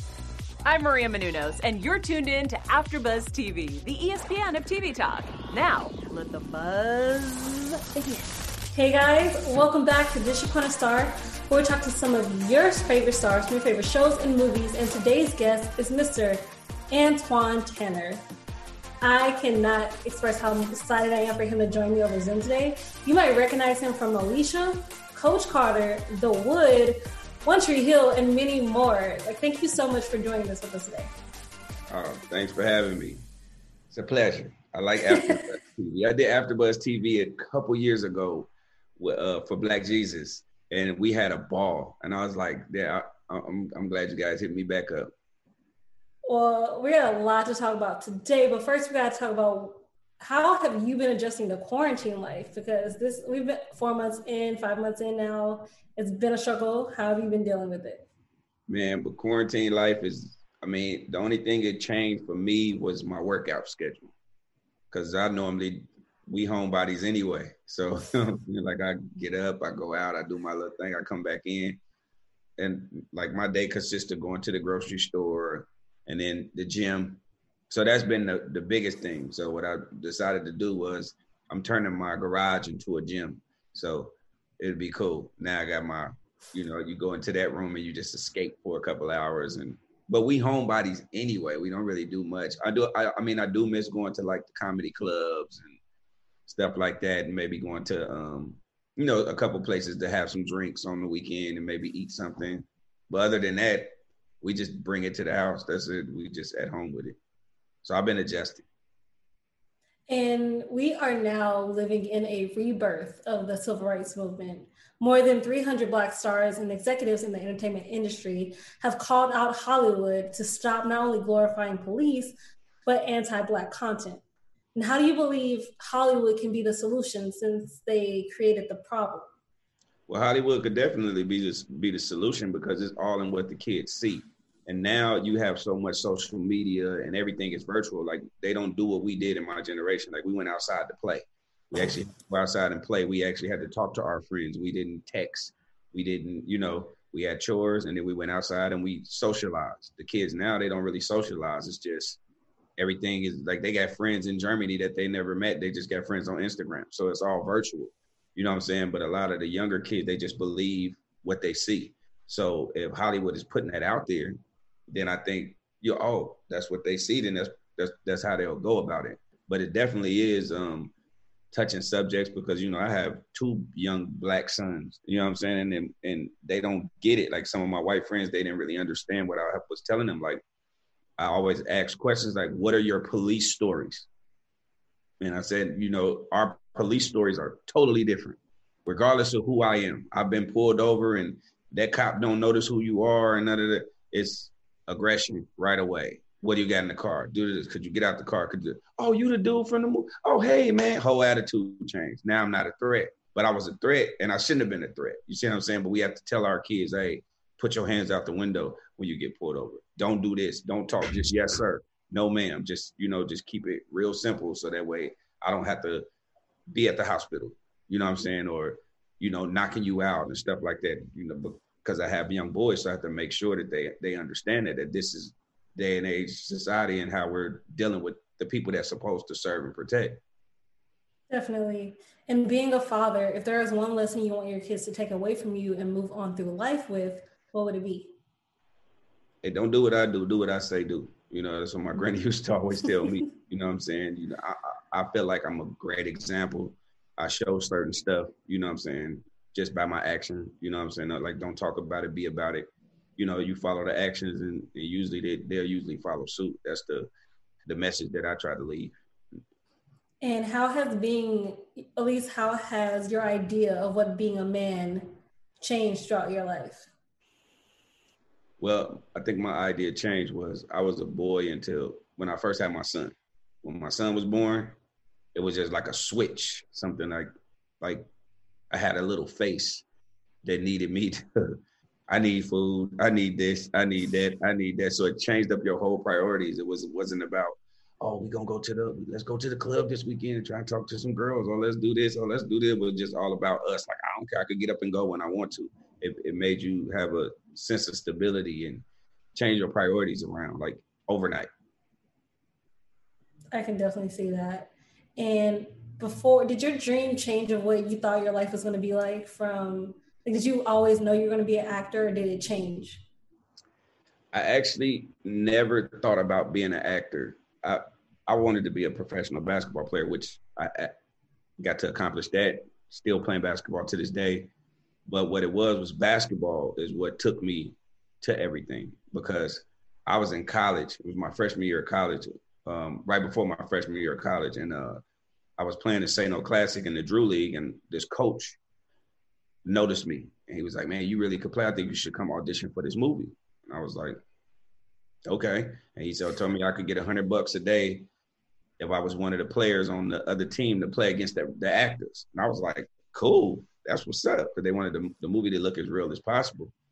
I'm Maria Menounos, and you're tuned in to AfterBuzz TV, the ESPN of TV talk. Now, let the buzz begin. Hey guys, welcome back to Dish Upon a Star, where we talk to some of your favorite stars from your favorite shows and movies. And today's guest is Mr. Antwon Tanner. I cannot express how excited I am for him to join me over Zoom today. You might recognize him from Alicia, Coach Carter, The Wood, one Tree Hill, and many more. Like, thank you so much for joining us with us today. Uh, thanks for having me. It's a pleasure. I like AfterBuzz TV. I did AfterBuzz TV a couple years ago uh, for Black Jesus, and we had a ball. And I was like, "Yeah, I, I'm, I'm glad you guys hit me back up." Well, we got a lot to talk about today, but first we got to talk about how have you been adjusting to quarantine life? Because this we've been four months in, five months in now. It's been a struggle. How have you been dealing with it? Man, but quarantine life is. I mean, the only thing that changed for me was my workout schedule, because I normally we homebodies anyway. So like I get up, I go out, I do my little thing, I come back in, and like my day consists of going to the grocery store and then the gym so that's been the, the biggest thing. So what I decided to do was I'm turning my garage into a gym. So it'd be cool. Now I got my, you know, you go into that room and you just escape for a couple hours and but we homebodies anyway. We don't really do much. I do I, I mean I do miss going to like the comedy clubs and stuff like that and maybe going to um you know a couple places to have some drinks on the weekend and maybe eat something. But other than that, we just bring it to the house. That's it. We just at home with it. So I've been adjusting. And we are now living in a rebirth of the civil rights movement. More than 300 Black stars and executives in the entertainment industry have called out Hollywood to stop not only glorifying police, but anti Black content. And how do you believe Hollywood can be the solution since they created the problem? Well, Hollywood could definitely be, just, be the solution because it's all in what the kids see and now you have so much social media and everything is virtual. Like they don't do what we did in my generation. Like we went outside to play. We oh. actually go outside and play. We actually had to talk to our friends. We didn't text. We didn't you know we had chores and then we went outside and we socialized. The kids now they don't really socialize. It's just everything is like they got friends in germany that they never met. They just got friends on instagram. So it's all virtual. You know what i'm saying? But a lot of the younger kids they just believe what they see. So if hollywood is putting that out there then I think you oh that's what they see then that's that's that's how they'll go about it. But it definitely is um, touching subjects because you know I have two young black sons. You know what I'm saying, and and they don't get it. Like some of my white friends, they didn't really understand what I was telling them. Like I always ask questions like, "What are your police stories?" And I said, you know, our police stories are totally different, regardless of who I am. I've been pulled over, and that cop don't notice who you are, and none of that. It's aggression right away. What do you got in the car? Do this. Could you get out the car? Could you? Oh, you the dude from the movie? Oh, hey man, whole attitude changed. Now I'm not a threat, but I was a threat, and I shouldn't have been a threat. You see what I'm saying? But we have to tell our kids, hey, put your hands out the window when you get pulled over. Don't do this. Don't talk. Just yes, sir. No, ma'am. Just you know, just keep it real simple, so that way I don't have to be at the hospital. You know what I'm saying? Or you know, knocking you out and stuff like that. You know, because I have young boys, so I have to make sure that they they understand it, that this is day and age society and how we're dealing with the people that's supposed to serve and protect. Definitely. And being a father, if there is one lesson you want your kids to take away from you and move on through life with, what would it be? Hey, don't do what I do, do what I say do. You know, that's what my mm-hmm. granny used to always tell me. You know what I'm saying? You know, I, I feel like I'm a great example. I show certain stuff, you know what I'm saying? Just by my action. You know what I'm saying? Like, don't talk about it, be about it. You know, you follow the actions, and, and usually they they'll usually follow suit. That's the the message that I try to leave. And how has being, at least, how has your idea of what being a man changed throughout your life? Well, I think my idea changed was I was a boy until when I first had my son. When my son was born, it was just like a switch, something like like I had a little face that needed me to I need food, I need this, I need that, I need that. So it changed up your whole priorities. It was it wasn't about, oh, we gonna go to the let's go to the club this weekend and try and talk to some girls, or let's do this, or let's do this. It was just all about us. Like I don't care, I could get up and go when I want to. It, it made you have a sense of stability and change your priorities around like overnight. I can definitely see that. And before, did your dream change of what you thought your life was going to be like from, like, did you always know you were going to be an actor or did it change? I actually never thought about being an actor. I, I wanted to be a professional basketball player, which I, I got to accomplish that. Still playing basketball to this day. But what it was was basketball is what took me to everything because I was in college. It was my freshman year of college, um, right before my freshman year of college, and uh, I was playing the Say No Classic in the Drew League, and this coach noticed me, and he was like, "Man, you really could play. I think you should come audition for this movie." And I was like, "Okay." And he said, "Told me I could get a hundred bucks a day if I was one of the players on the other team to play against the, the actors." And I was like, "Cool, that's what's up." Because they wanted the, the movie to look as real as possible.